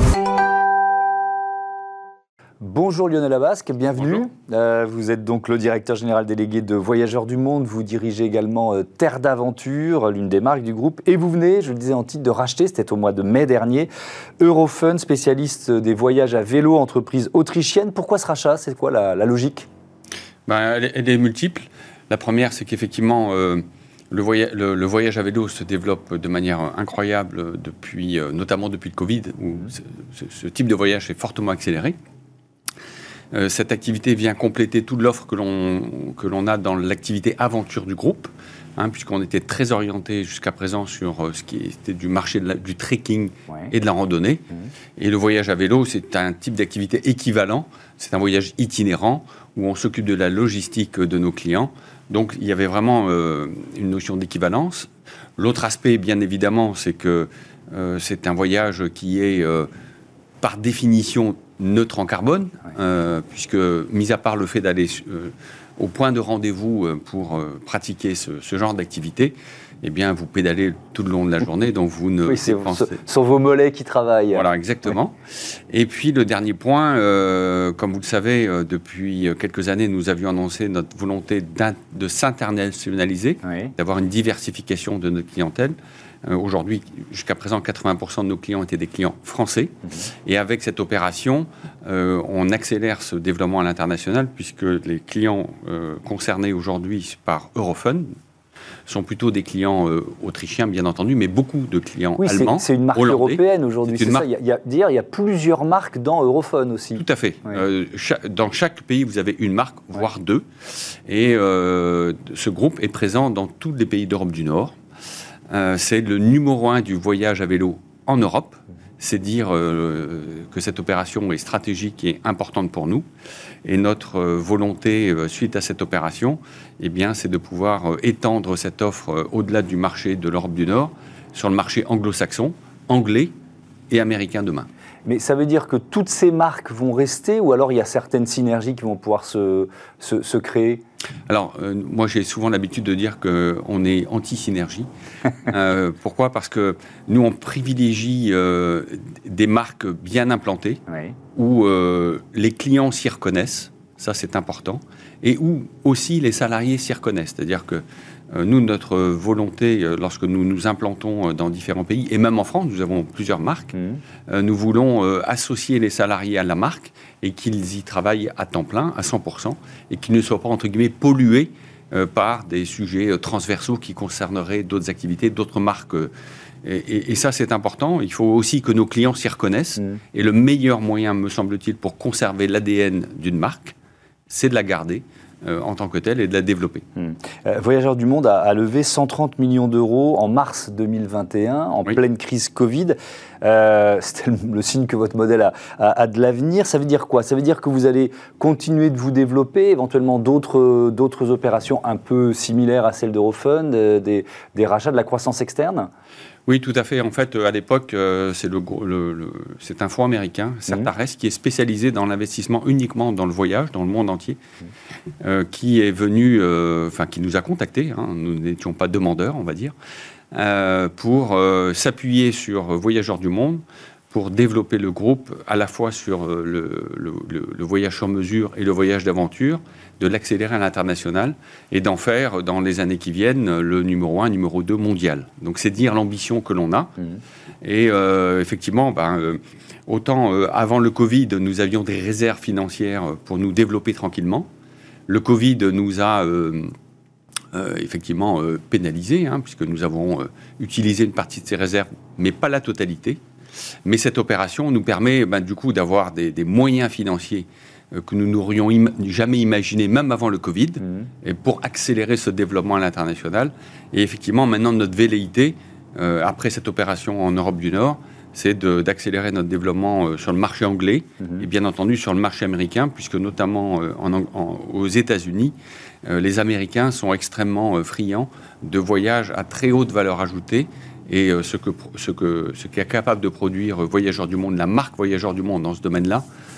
Bonjour Lionel Abasque, bienvenue. Euh, vous êtes donc le directeur général délégué de Voyageurs du Monde. Vous dirigez également euh, Terre d'Aventure, l'une des marques du groupe. Et vous venez, je le disais en titre, de racheter, c'était au mois de mai dernier, Eurofun, spécialiste des voyages à vélo, entreprise autrichienne. Pourquoi ce rachat? C'est quoi la, logique? Ben, elle, est, multiple. La première, c'est qu'effectivement, euh, le, voyage à vélo se développe de manière incroyable, depuis, notamment depuis le Covid, où ce type de voyage est fortement accéléré. Euh, cette activité vient compléter toute l'offre que l'on a dans l'activité aventure du groupe, hein, puisqu'on était très orienté jusqu'à présent sur euh, ce qui était du marché du trekking et de la randonnée. Mmh. Et le voyage à vélo, c'est un type d'activité équivalent. C'est un voyage itinérant où on s'occupe de la logistique de nos clients. Donc il y avait vraiment euh, une notion d'équivalence. L'autre aspect, bien évidemment, c'est que c'est un voyage qui est par définition neutre en carbone, euh, puisque, mis à part le fait d'aller euh, au point de rendez-vous euh, pour pratiquer ce, genre d'activité, eh bien, vous pédalez tout le long de la journée, donc vous ne. Oui, c'est sur, vos mollets qui travaillent. Voilà, exactement. Et puis, le dernier point, comme vous le savez, depuis quelques années, nous avions annoncé notre volonté de s'internationaliser, d'avoir une diversification de notre clientèle. Euh, aujourd'hui, jusqu'à présent, 80% de nos clients étaient des clients français. Et avec cette opération, euh, on accélère ce développement à l'international puisque les clients euh, concernés aujourd'hui par Eurofun sont plutôt des clients autrichiens, bien entendu, mais beaucoup de clients oui, allemands. C'est une marque européenne aujourd'hui, c'est ça. Il y, a, il y a plusieurs marques dans Eurofun aussi. Tout à fait. dans chaque pays, vous avez une marque, voire deux. Et ce groupe est présent dans tous les pays d'Europe du Nord. Euh, c'est le numéro un du voyage à vélo en Europe. C'est dire euh, que cette opération est stratégique et importante pour nous. Et notre euh, volonté, suite à cette opération, eh c'est de pouvoir étendre cette offre au-delà du marché de l'Europe du Nord sur le marché anglo-saxon, anglais et américain demain. Mais ça veut dire que toutes ces marques vont rester ou alors il y a certaines synergies qui vont pouvoir se, se, créer? Alors, euh, moi, j'ai souvent l'habitude de dire qu'on est anti-synergie. Euh, pourquoi? Parce que nous, on privilégie euh, des marques bien implantées, où les clients s'y reconnaissent, ça c'est important, et où aussi les salariés s'y reconnaissent. C'est-à-dire que nous, notre volonté, euh, lorsque nous nous implantons euh, dans différents pays, et même en France, nous avons plusieurs marques, mmh. nous voulons associer les salariés à la marque et qu'ils y travaillent à temps plein, à 100%, et qu'ils ne soient pas, entre guillemets, pollués par des sujets transversaux qui concerneraient d'autres activités, d'autres marques. Et, ça, c'est important. Il faut aussi que nos clients s'y reconnaissent. Mmh. Et le meilleur moyen, me semble-t-il, pour conserver l'ADN d'une marque, c'est de la garder euh, en tant que telle et de la développer. Euh, Voyageurs du Monde a, levé 130 millions d'euros en mars 2021, en pleine crise Covid. Euh, C'était le, signe que votre modèle a, de l'avenir. Ça veut dire quoi? Ça veut dire que vous allez continuer de vous développer, éventuellement d'autres opérations un peu similaires à celles d'Eurofund, des, des rachats de la croissance externe? Oui, tout à fait. En fait, à l'époque, euh, c'est le, un fonds américain, Certares, mmh. qui est spécialisé dans l'investissement uniquement dans le voyage, dans le monde entier, mmh. euh, qui est venu, euh, enfin, qui nous a contactés. Hein. nous n'étions pas demandeurs, on va dire, pour s'appuyer sur Voyageurs du Monde, pour développer le groupe à la fois sur le, le voyage sur mesure et le voyage d'aventure, de l'accélérer à l'international et d'en faire, dans les années qui viennent, le numéro 1, numéro 2 mondial. Donc c'est dire l'ambition que l'on a. Mmh. Et euh, effectivement, ben, euh, autant euh, avant le Covid, nous avions des réserves financières pour nous développer tranquillement. Le Covid nous a effectivement pénalisés, hein, puisque nous avons utilisé une partie de ces réserves, mais pas la totalité. Mais cette opération nous permet ben, du coup d'avoir des, moyens financiers euh, que nous n'aurions jamais imaginés, même avant le Covid, mmh. et pour accélérer ce développement à l'international. Et effectivement, maintenant, notre velléité, euh, après cette opération en Europe du Nord, c'est d'accélérer notre développement euh, sur le marché anglais mmh. et bien entendu sur le marché américain, puisque notamment aux États-Unis, les Américains sont extrêmement friands de voyages à très haute valeur ajoutée et euh, ce que ce que ce qu'est capable de produire Voyageurs du Monde, la marque Voyageurs du Monde dans ce domaine-là,